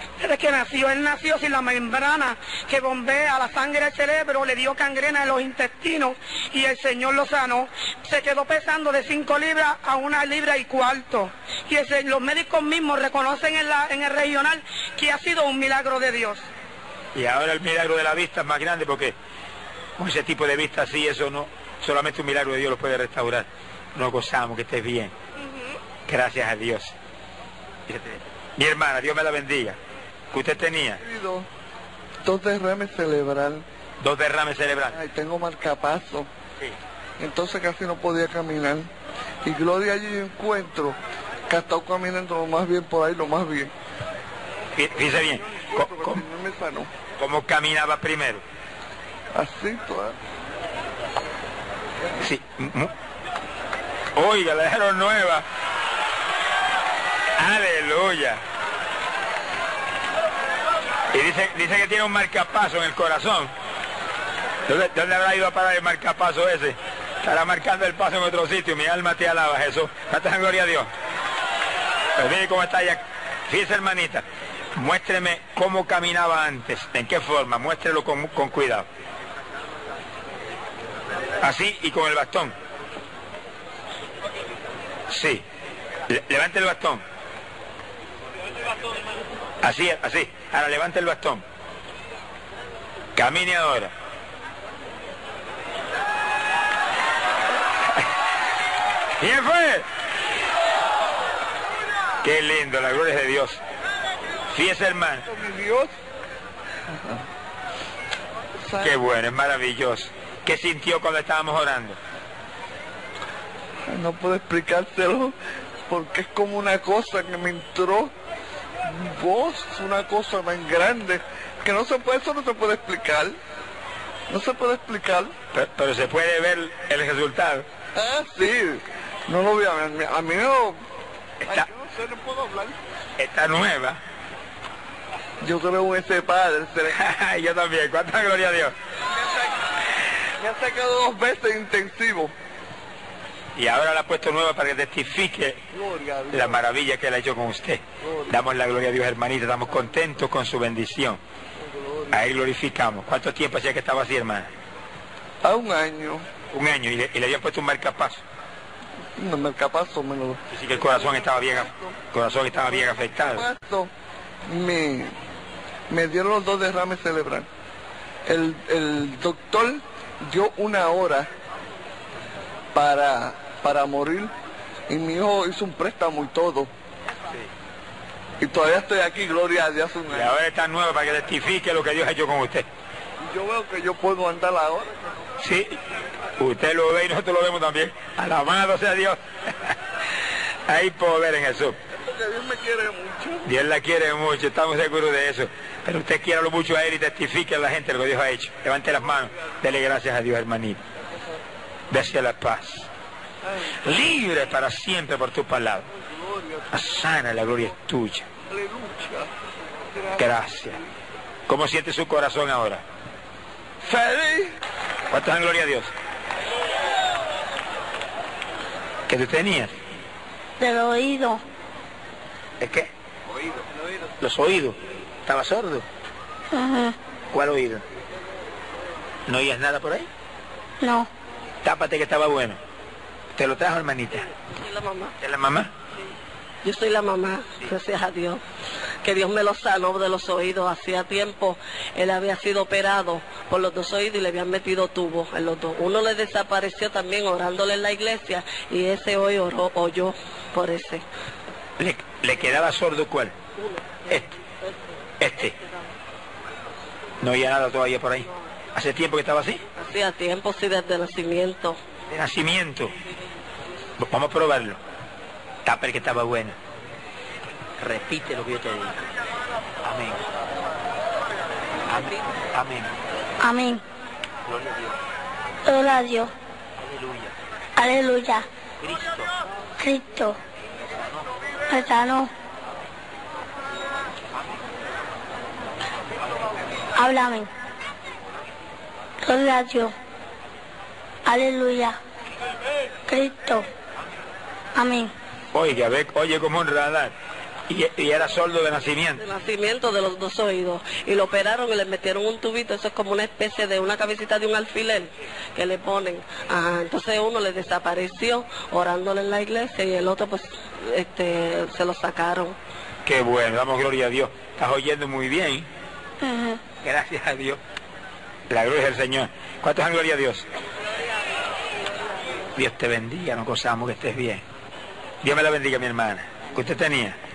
Desde que nació, él nació sin la membrana que bombea la sangre al cerebro, le dio gangrena en los intestinos y el Señor lo sanó. Se quedó pesando de 5 libras a una libra y cuarto. Y ese- los médicos mismos reconocen en, la- en el regional que ha sido un milagro de Dios. Y ahora el milagro de la vista es más grande porque con ese tipo de vista así, eso no, solamente un milagro de Dios lo puede restaurar. Nos gozamos, que estés bien. Gracias a Dios. Mi hermana, Dios me la bendiga. Que usted tenía Tenido dos derrames cerebral. dos derrames cerebrales. Ay, tengo marcapaso. Sí. Entonces casi no podía caminar. Y Gloria allí encuentro que ha estado caminando lo más bien por ahí, lo más bien. Fí- Fíjese bien, Señor me sanó. ¿cómo caminaba primero? Así, toda. Sí. Oiga, la dejaron nueva. Aleluya. Y dice, dice que tiene un marcapaso en el corazón. ¿Dónde, habrá ido a parar el marcapaso ese? Estará marcando el paso en otro sitio. Mi alma te alaba, Jesús. Canta gloria a Dios. Pues mire cómo está ya. Fíjese, hermanita. Muéstreme cómo caminaba antes. ¿En qué forma? Muéstrelo con, con cuidado. Así y con el bastón. Sí. Le- levante el bastón. Así, así. Ahora levante el bastón. Camine ahora. ¿Quién fue? Qué lindo, la gloria es de Dios. Fíjese, hermano. Dios. Qué bueno, es maravilloso. ¿Qué sintió cuando estábamos orando? No puedo explicárselo porque es como una cosa que me entró voz, una cosa tan grande que no se puede, eso no se puede explicar. No se puede explicar. Pero, pero se puede ver el resultado. Ah, sí. No lo vi a mí. A mí no. Está, Ay, yo no sé, no puedo hablar. está nueva. Yo creo en ese padre. Le- Yo también. ¿Cuánta gloria a Dios? Me ha sacado dos veces intensivo. Y ahora la ha puesto nueva para que testifique la maravilla que él ha hecho con usted. Damos la gloria a Dios, hermanita. Estamos contentos con su bendición. Ahí glorificamos. ¿Cuánto tiempo hacía que estaba así, hermana? A un año. Un año. Y le, y le habían puesto un marcapaso. No me capazo, me lo Así que el corazón estaba bien, el corazón estaba bien afectado. Me, me dieron los dos derrames cerebrales. El, el doctor dio una hora para, para morir y mi hijo hizo un préstamo y todo. Y todavía estoy aquí, gloria a Dios. Y ahora está nueva para que testifique lo que Dios ha hecho con usted. Y yo veo que yo puedo andar ahora. Sí, usted lo ve y nosotros lo vemos también. Alabado sea Dios. Hay poder en Jesús. Porque Dios me quiere mucho. Dios la quiere mucho, estamos seguros de eso. Pero usted quiera lo mucho a Él y testifique a la gente lo que Dios ha hecho. Levante las manos, dele gracias a Dios, hermanito. Dese la paz. Libre para siempre por tu palabra. La sana, la gloria es tuya. Aleluya. Gracias. ¿Cómo siente su corazón ahora? Feliz. ¿Cuántos dan gloria a Dios? ¿Qué tú tenías? Del oído. ¿Es qué? Los oídos. ¿Estaba sordo? Ajá. ¿Cuál oído? ¿No oías nada por ahí? No. Tápate que estaba bueno. ¿Te lo trajo, hermanita? la mamá. ¿Es la mamá? Yo soy la mamá, gracias a Dios. Que Dios me lo sanó de los oídos. Hacía tiempo él había sido operado por los dos oídos y le habían metido tubos en los dos. Uno le desapareció también orándole en la iglesia y ese hoy oró, oyó por ese. ¿Le, le quedaba sordo cuál? Este. Este. No había nada todavía por ahí. ¿Hace tiempo que estaba así? Hacía tiempo, sí, desde nacimiento. De nacimiento. Vamos a probarlo. Tapa el que estaba bueno. Repite lo que yo te digo. Amén. Amén. Amén. Amén. Gloria a Dios. Gloria a Dios. Aleluya. Aleluya. Cristo. Cristo. Me sanó. Háblame. Gloria a Dios. Aleluya. Cristo. Amén. Oiga, ve, oye como un radar. Y, y era sordo de nacimiento. De nacimiento de los dos oídos. Y lo operaron y le metieron un tubito. Eso es como una especie de una cabecita de un alfiler que le ponen. Ajá, entonces uno le desapareció orándole en la iglesia y el otro pues este se lo sacaron. Qué bueno, damos gloria a Dios. Estás oyendo muy bien. Gracias a Dios. La gloria del Señor. ¿Cuántos dan gloria a Dios? Dios te bendiga, no gozamos que estés bien. Dios me la bendiga, mi hermana. ¿Qué usted tenía?